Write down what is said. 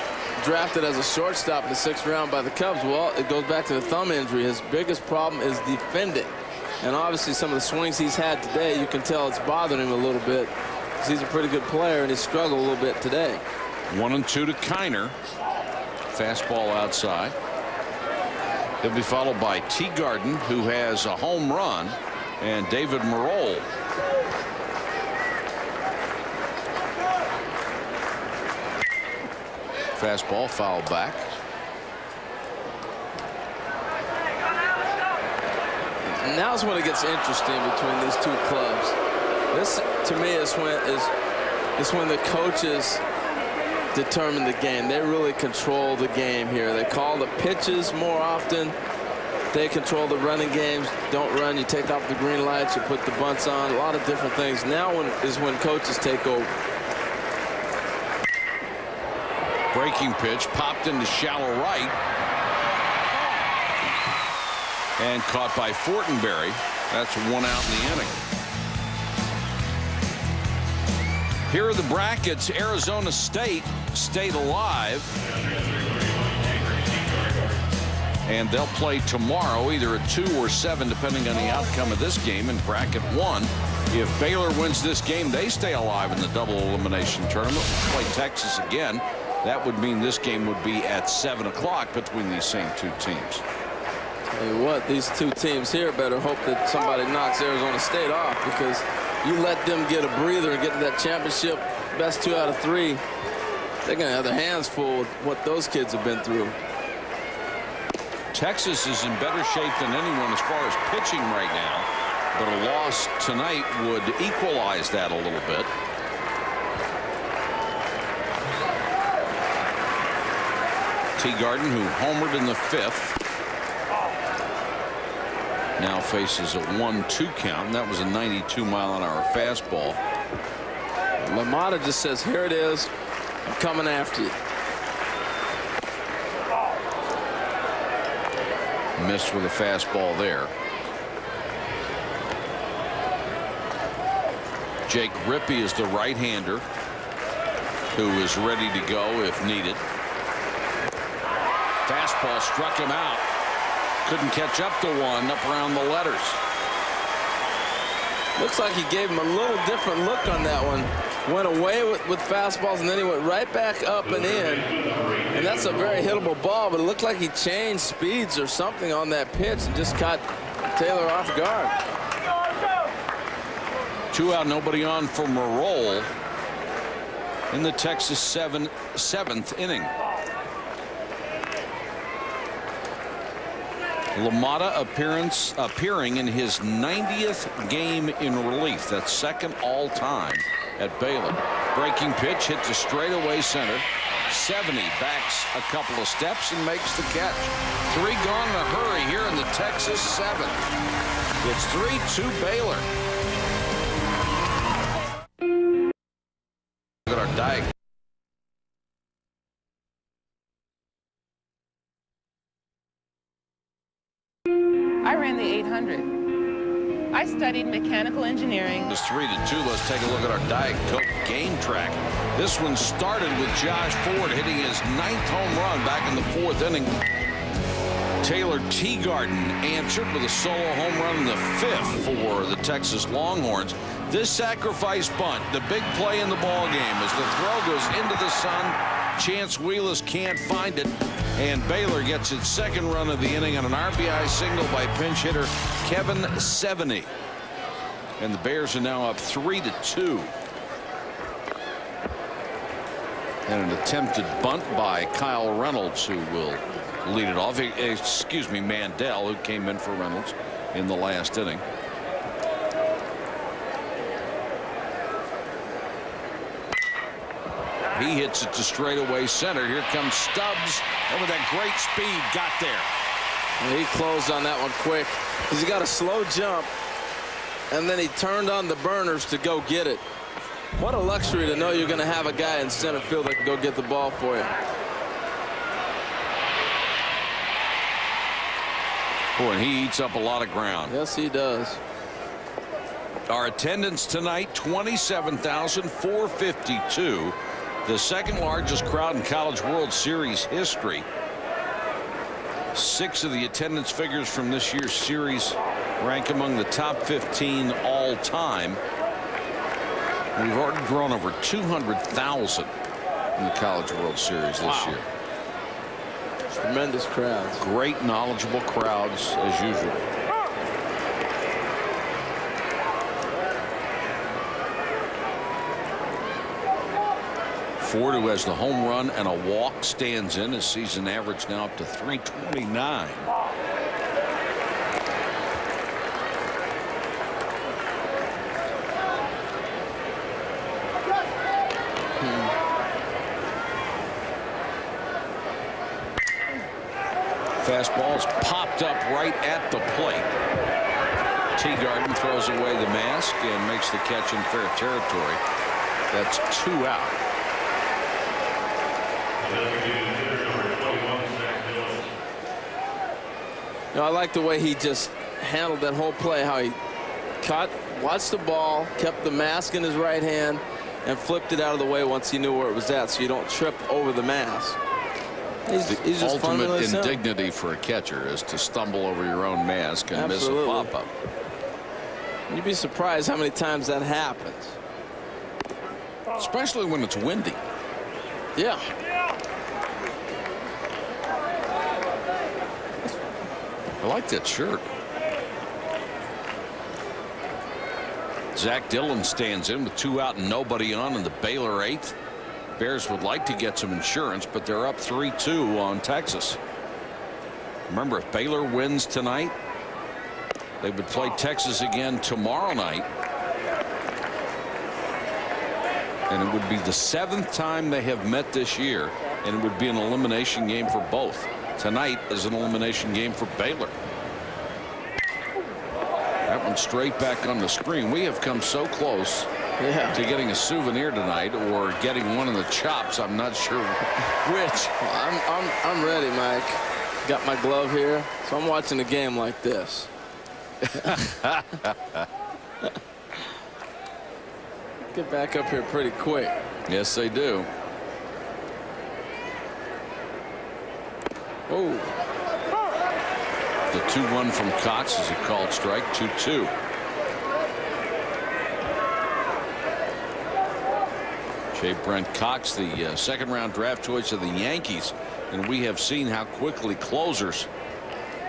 drafted as a shortstop in the sixth round by the Cubs? Well, it goes back to the thumb injury. His biggest problem is defending. And obviously some of the swings he's had today, you can tell it's bothering him a little bit. because He's a pretty good player, and he struggled a little bit today. One and two to Kainer. Fastball outside. He'll be followed by Teagarden, who has a home run, and David Maroul. Fastball foul back. Now's when it gets interesting between these two clubs. This, to me, is when is is when the coaches determine the game. They really control the game here. They call the pitches more often. They control the running games. Don't run. You take off the green lights. You put the bunts on. A lot of different things. Now when, is when coaches take over. Breaking pitch popped into shallow right. And caught by Fortenberry. That's one out in the inning. Here are the brackets. Arizona State stayed alive. And they'll play tomorrow, either at 2 or 7, depending on the outcome of this game in bracket 1. If Baylor wins this game, they stay alive in the double elimination tournament. Play Texas again. That would mean this game would be at 7 o'clock between these same two teams. You what, these two teams here better hope that somebody knocks Arizona State off because you let them get a breather and get to that championship best two out of three. They're going to have their hands full with what those kids have been through. Texas is in better shape than anyone as far as pitching right now. But a loss tonight would equalize that a little bit. Teagarden, who homered in the fifth, now faces a 1-2 count. And that was a 92 mile an hour fastball. LaMotta just says, here it is. I'm coming after you. Missed with a fastball there. Jake Rippey is the right-hander who is ready to go if needed. Fastball struck him out. Couldn't catch up to one up around the letters. Looks like he gave him a little different look on that one. Went away with, with fastballs, and then he went right back up and in. And that's a very hittable ball, but it looked like he changed speeds or something on that pitch and just caught Taylor off guard. Two out, nobody on for Maroul in the Texas seven, seventh inning. LaMotta appearance appearing in his 90th game in relief. That's second all time at Baylor. Breaking pitch hits a straightaway center. Sevigny backs a couple of steps and makes the catch. Three gone in a hurry here in the Texas seventh. It's 3-2 Baylor. I studied mechanical engineering. It's three to two. Let's take a look at our Diet Coke game track. This one started with Josh Ford hitting his ninth home run back in the fourth inning. Taylor Teagarden answered with a solo home run in the fifth for the Texas Longhorns. This sacrifice bunt, the big play in the ball game, as the throw goes into the sun. Chance Wheeless can't find it. And Baylor gets its second run of the inning on an RBI single by pinch hitter Kevin Sevigny. And the Bears are now up three to two. And an attempted bunt by Kyle Reynolds, who will lead it off. Excuse me, Mandel, who came in for Reynolds in the last inning. He hits it to straightaway center. Here comes Stubbs. And with that great speed, got there. he closed on that one quick. He's got a slow jump. And then he turned on the burners to go get it. What a luxury to know you're going to have a guy in center field that can go get the ball for you. Boy, he eats up a lot of ground. Yes, he does. Our attendance tonight, 27,452. The second largest crowd in College World Series history. Six of the attendance figures from this year's series rank among the top 15 all time. We've already grown over 200,000 in the College World Series this wow. year. Tremendous crowds. Great knowledgeable crowds as usual. Ford, who has the home run and a walk, stands in. His season average now up to 329. Fastball's popped up right at the plate. Teagarden throws away the mask and makes the catch in fair territory. That's two out. You know, I like the way he just handled that whole play, how he caught, watched the ball, kept the mask in his right hand, and flipped it out of the way once he knew where it was at so you don't trip over the mask. He's, the he's ultimate indignity for a catcher is to stumble over your own mask and Absolutely. miss a pop-up. You'd be surprised how many times that happens. Especially when it's windy. Yeah. I like that shirt. Zach Dillon stands in with two out and nobody on in the Baylor eighth. Bears would like to get some insurance, but they're up 3-2 on Texas. Remember, if Baylor wins tonight, they would play Texas again tomorrow night. And it would be the seventh time they have met this year, and it would be an elimination game for both. Tonight is an elimination game for Baylor. That one straight back on the screen. We have come so close yeah. to getting a souvenir tonight or getting one of the chops. I'm not sure which. I'm, I'm, I'm ready, Mike. Got my glove here, so I'm watching a game like this. Get back up here pretty quick. Yes, they do. Oh. The 2-1 from Cox is a called strike. 2-2. J. Brent Cox, the uh, second round draft choice of the Yankees. And we have seen how quickly closers